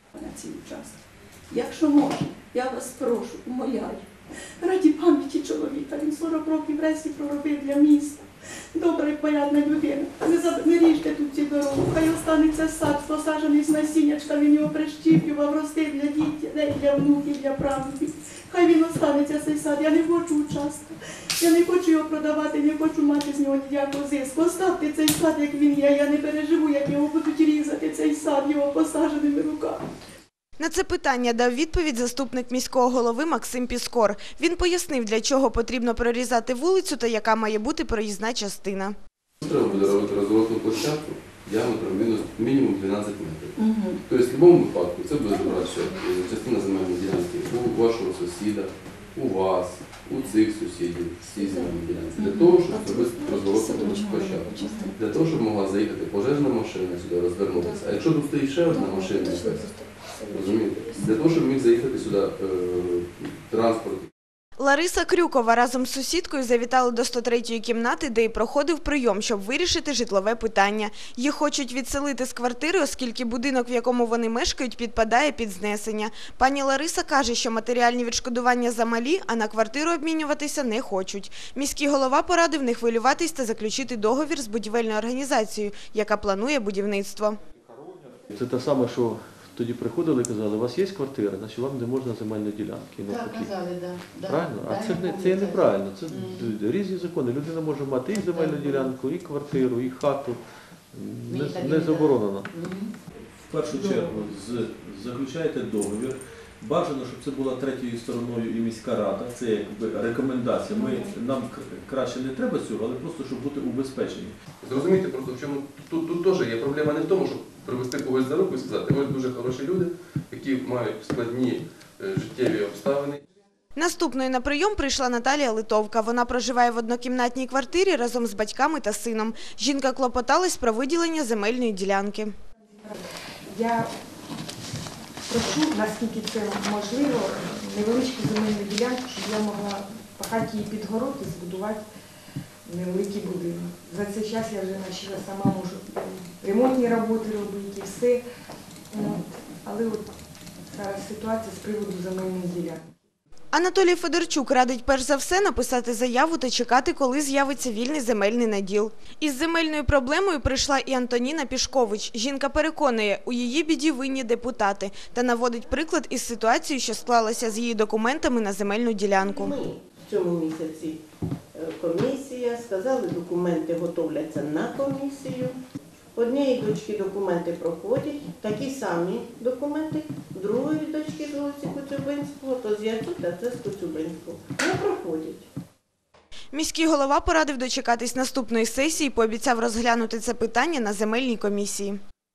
на цей участок. Якщо можна, я вас прошу, умоляю. Раді пам'яті чоловіка, він 40 років ресі проробив для міста. Добра і порядна людина. Не, не ріжте тут цю дорогу. Хай останеться сад, посаджений з насіннячка, він його прищіплював, рости для дітей, для внуків, для правнуків. Хай він останеться цей сад. Я не хочу участка. Я не хочу його продавати, не хочу мати з нього ніякого зиску. Оставте цей сад, як він є. Я не переживу, як його будуть різати, цей сад його посадженими руками. На це питання дав відповідь заступник міського голови Максим Піскор. Він пояснив, для чого потрібно прорізати вулицю та яка має бути проїзна частина. Треба буде робити розворотну площадку діаметром мінус мінімум 12 метрів. Тобто в будь-якому випадку це буде забиратися е, частина земельної ділянки у вашого сусіда, у вас, у цих сусідів, всі земельні ділянці. Для того, щоб зробити розворотну площадку. Для того, щоб могла заїхати пожежна машина сюди, розвернутися. А якщо тут стоїть ще одна машина, якась, розумієте? Для того, щоб міг заїхати сюди е, транспорт. Лариса Крюкова разом з сусідкою завітали до 103-ї кімнати, де і проходив прийом, щоб вирішити житлове питання. Їх хочуть відселити з квартири, оскільки будинок, в якому вони мешкають, підпадає під знесення. Пані Лариса каже, що матеріальні відшкодування замалі, а на квартиру обмінюватися не хочуть. Міський голова порадив не хвилюватись та заключити договір з будівельною організацією, яка планує будівництво. Це те саме, що тоді приходили і казали, у вас є квартира, значить вам не можна земельні ділянки. Так, навпаки. казали, да. да. Правильно? Да, А це не це неправильно. Це Мгм. різні закони. Людина може мати і земельну Так. ділянку, і квартиру, і хату. Так Не, не не заборонено. Мгм. В першу чергу з, заключаєте договір. Бажано, щоб це була третьою стороною і міська рада. Це якби рекомендація. Ми, нам краще не треба цього, але просто щоб бути убезпечені. Зрозумійте просто, в чому тут, тут теж є проблема не в тому, щоб привести когось за руку і сказати, ось дуже хороші люди, які мають складні е, життєві обставини. Наступною на прийом прийшла Наталія Литовка. Вона проживає в однокімнатній квартирі разом з батьками та сином. Жінка клопоталась про виділення земельної ділянки. Я прошу, наскільки це можливо, невеличку земельну ділянку, щоб я могла пахати її під город і збудувати невеликий будинок. За цей час я вже навчила сама можу ремонтні роботи робити і все. От. Але от зараз ситуація з приводу земельної ділянки. Анатолій Федорчук радить перш за все написати заяву та чекати, коли з'явиться вільний земельний наділ. Із земельною проблемою прийшла і Антоніна Пішкович. Жінка переконує, у її біді винні депутати та наводить приклад із ситуацією, що склалася з її документами на земельну ділянку. Ми в цьому місяці комісія, сказали, документи готовляться на комісію. Однієї дочки документи проходять, такі самі документи, другої дочки з вулиці то з Яцута, це з Коцюбинського. Не проходять. Міський голова порадив дочекатись наступної сесії, пообіцяв розглянути це питання на земельній комісії.